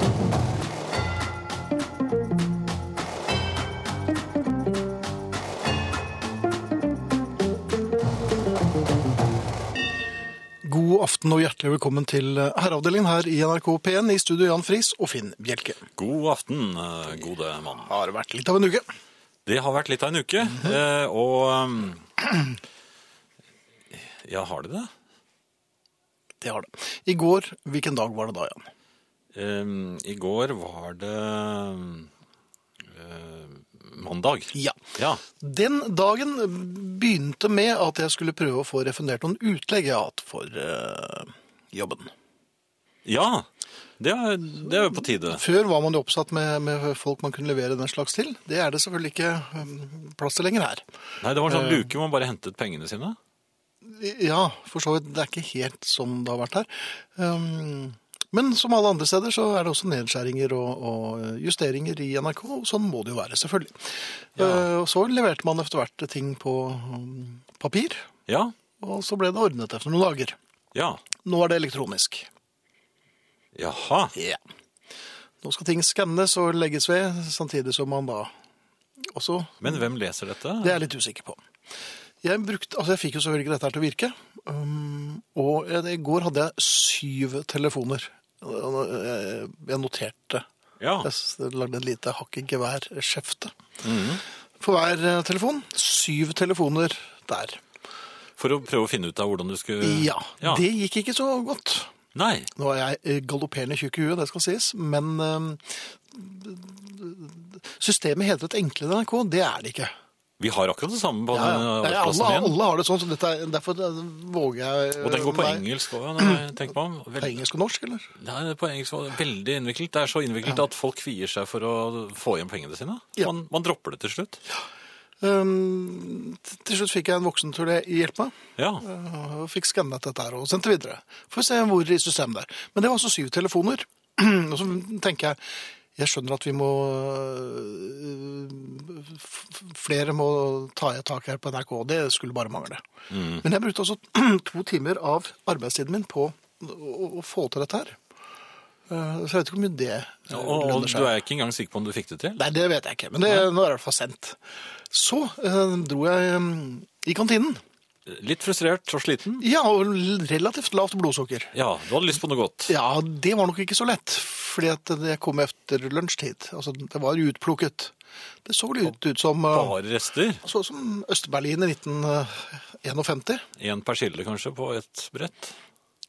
God aften og hjertelig velkommen til eh, Herreavdelingen her i NRK P1 i studio Jan Friis og Finn Bjelke. God aften, eh, gode mann. Det har vært litt av en uke. Det har vært litt av en uke, eh, og um, Ja, har det det? Det har det. I går, hvilken dag var det da, Jan? Um, I går var det um, eh, mandag. Ja. Ja. Den dagen begynte med at jeg skulle prøve å få refundert noen utlegg jeg har hatt for eh, jobben. ja det, er, det er jo på tide. Før var man jo oppsatt med, med folk man kunne levere den slags til. Det er det selvfølgelig ikke eh, plass til lenger her. Nei, det var Eh. en sånn luke hvor man bare hentet pengene sine. Ja, for så vidt. Det er ikke helt som det har vært her. Um, men som alle andre steder så er det også nedskjæringer og, og justeringer i NRK, og sånn må det jo være, selvfølgelig. Uh, og så leverte man etter hvert ting på um, papir, Ja. og så ble det ordnet etter noen dager. Ja. Nå er det elektronisk. Jaha. Ja. Nå skal ting skannes og legges ved, samtidig som man da også Men hvem leser dette? Det er jeg litt usikker på. Jeg, brukte, altså jeg fikk jo selvfølgelig dette her til å virke. Um, og jeg, i går hadde jeg syv telefoner. Jeg, jeg noterte. Ja. Jeg s- lagde et lite hakk i geværskjefte. For hver eh, telefon. Syv telefoner der. For å prøve å finne ut av hvordan du skulle Ja, Det gikk ikke så godt. Nei. Nå er jeg eh, galopperende tjukk i huet, det skal sies, men eh, systemet heter et enklere NRK. Det er det ikke. Vi har akkurat det samme på Ja, den eh, ja. Nei, arbeidsplassen alle, igjen. alle har det sånn, så dette, er- derfor eh, våger jeg Og den går på meg- engelsk òg, tenk på ham. På engelsk og norsk, eller? Nei, det er på engelsk var det veldig innviklet. Det er så innviklet at folk kvier seg for å få igjen pengene sine. Ja. Man, man dropper det til slutt. Um, t- til slutt fikk jeg en voksen til å hjelpe meg, Ja, uh, og fikk skannet dette her og sendt det videre. Får se hvor i systemet det er. Men det var altså syv telefoner. og så tenker jeg jeg skjønner at vi må øh, f- f- Flere må ta i et tak her på NRK. Det skulle bare mangle. Mm. Men jeg brukte altså to timer av arbeidstiden min på å, å, å få til dette her. Uh, så jeg vet ikke hvor mye det uh, og, og lønner seg. du er ikke engang sikker på om du fikk det til? Nei, det vet jeg ikke, men det, nå er det i hvert fall sendt. Så eh, dro jeg eh, i kantinen. Litt frustrert og sliten? Ja, og l- relativt lavt blodsukker. Ja, du hadde lyst på noe godt. Ja, det var nok ikke så lett, fordi at det kom etter lunsjtid. Altså, det var utplukket. Det så litt ut som, eh, Bare rester. så ut som Øst-Berlin i eh, 1951. Én persille kanskje på et brett.